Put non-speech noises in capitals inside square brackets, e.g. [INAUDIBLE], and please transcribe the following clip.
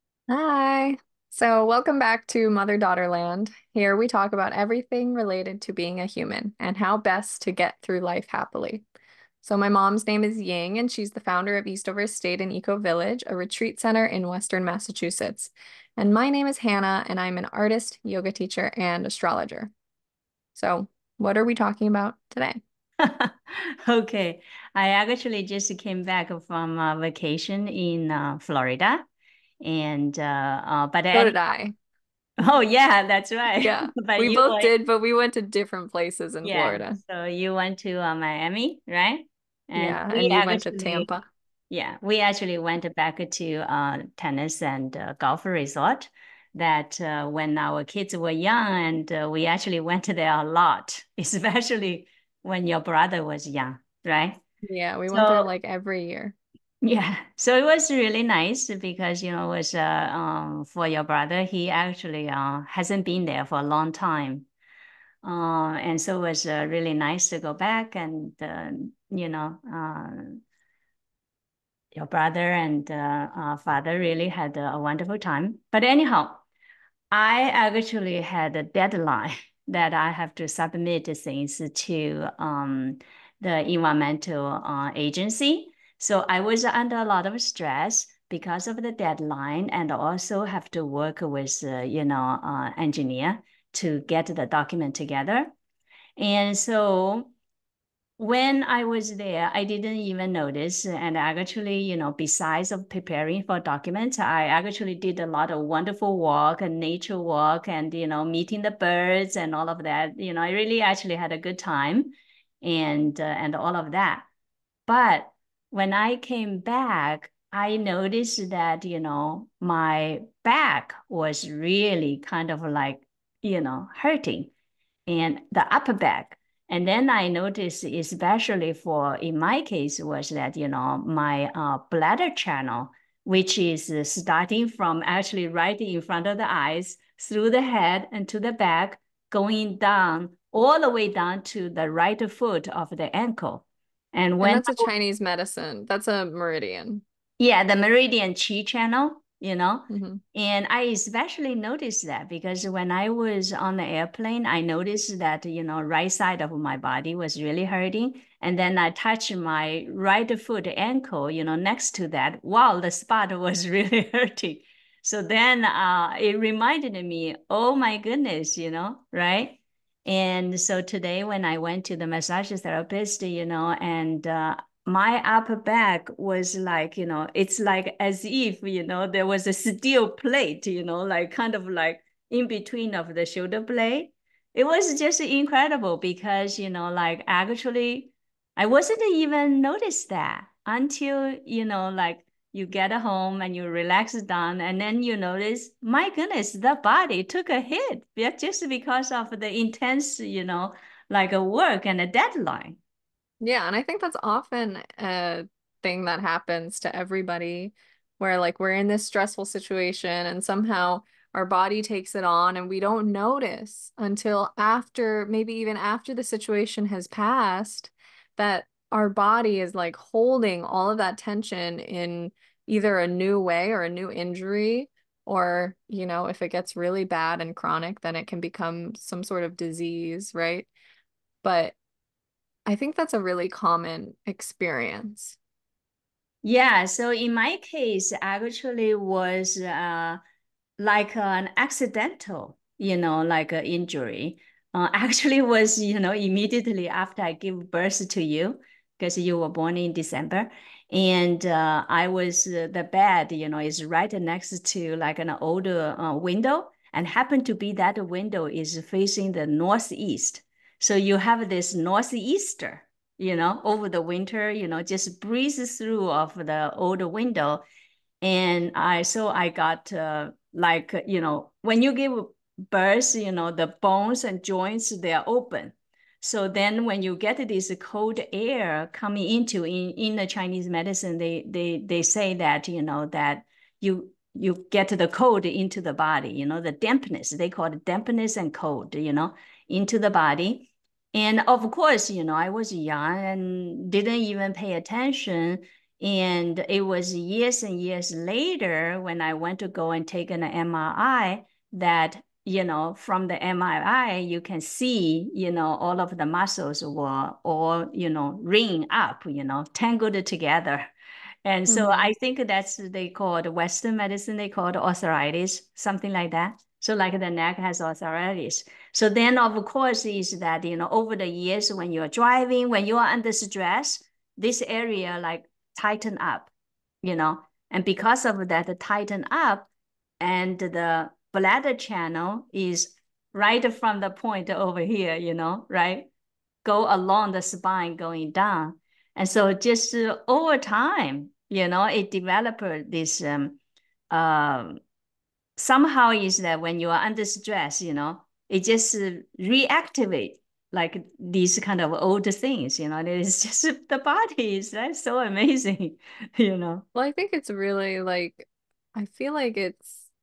Hi. So, welcome back to Mother Daughter Land. Here we talk about everything related to being a human and how best to get through life happily. So, my mom's name is Ying, and she's the founder of Eastover Estate and Eco Village, a retreat center in Western Massachusetts. And my name is Hannah, and I'm an artist, yoga teacher, and astrologer. So, what are we talking about today? [LAUGHS] Okay. I actually just came back from a vacation in uh, Florida. And uh, uh but So any did I. oh yeah, that's right. Yeah, [LAUGHS] But we both went did, but we went to different places in yeah, Florida. so you went to uh, Miami, right? And Yeah, we and you went to actually Tampa. yeah, we actually went back to uh tennis and uh, golf resort that uh, when our kids were young and uh, we actually went there a lot, [LAUGHS] especially when your brother was young, right? Yeah, we went there like every year. yeah, so it was really nice because you know it was uh, um for your brother he actually uh hasn't been there for a long time, uh and so it was uh, really nice to go back and uh, you know uh your brother and uh, uh, father really had a wonderful time. But anyhow, I actually had a deadline [LAUGHS] that I have to submit things to um, the environmental uh, agency. So I was under a lot of stress because of the deadline and also have to work with, uh, you know, uh, engineer to get the document together. And so when I was there, I didn't even notice. And actually, you know, besides of preparing for documents, I actually did a lot of wonderful walk and nature walk and, you know, meeting the birds and all of that. You know, I really actually had a good time and uh, and all of that. But when I came back, I noticed that, you know, my back was really kind of like, you know, hurting and the upper back. And then I noticed, especially for in my case, was that you know my uh, bladder channel, which is starting from actually right in front of the eyes, through the head and to the back, going down all the way down to the right foot of the ankle. And And when that's a Chinese medicine. That's a meridian. yeah, the meridian chi channel, you know. hmm And I especially noticed that because when I was on the airplane, I noticed that, you know, right side of my body was really hurting. And then I touched my right foot ankle, you know, next to that. Wow, the spot was [LAUGHS] really hurting. So then uh, it reminded me, oh my goodness, you know, right? And so today when I went to the massage therapist, you know, and uh, my upper back was like, you know, it's like as if, you know, there was a steel plate, you know, like kind of like in between of the shoulder blade. It was just incredible because, you know, like actually I wasn't even noticed that until, you know, like you get home and you relax down and then you notice, my goodness, the body took a hit just because of the intense, you know, like a work and a deadline. Yeah, and I think that's often a thing that happens to everybody where like we're in this stressful situation and somehow our body takes it on and we don't notice until after, maybe even after the situation has passed, that our body is like holding all of that tension in either a new way or a new injury. Or, you know, if it gets really bad and chronic, then it can become some sort of disease, right? But I think that's a really common experience. Yeah, so in my case, actually was uh, like an accidental, you know, like an injury. Uh, [LAUGHS] actually was, you know, immediately after I gave birth to you, because you were born in December. And uh, I was, uh, the bed, you know, is right next to like an older uh, window and happened to be that window is facing the northeast. So you have this northeaster, you know, over the winter, you know, just breezes through of the old window and I so I got uh, like you know when you give birth, you know the bones and joints they are open. So then when you get this cold air coming into in in the Chinese medicine, they they they say that you know that you you get the cold into the body, you know the dampness they call it dampness and cold, you know into the body. And of course, you know I was young and didn't even pay attention And it was years and years later when I went to go and take an MRI that, you know, from the MRI, you can see, you know, all of the muscles were all, you know, ring up, you know, tangled together. And so mm-hmm. I think that's they call it Western medicine, they call it arthritis, something like that. So like the neck has arthritis. So then of course is that, you know, over the years when you're driving, when you are under stress, this area like tighten up, you know, and because of that tighten up and the bladder channel is right from the point over here, you know, right? Go along the spine going down. And so just uh, over time, you know, it developed this um, uh, somehow is that when you are under stress, you know, it just reactivate like these kind of old things, you know, it's [LAUGHS] just the body is that's so amazing, [LAUGHS] you know. Well, I think it's really like I feel like it's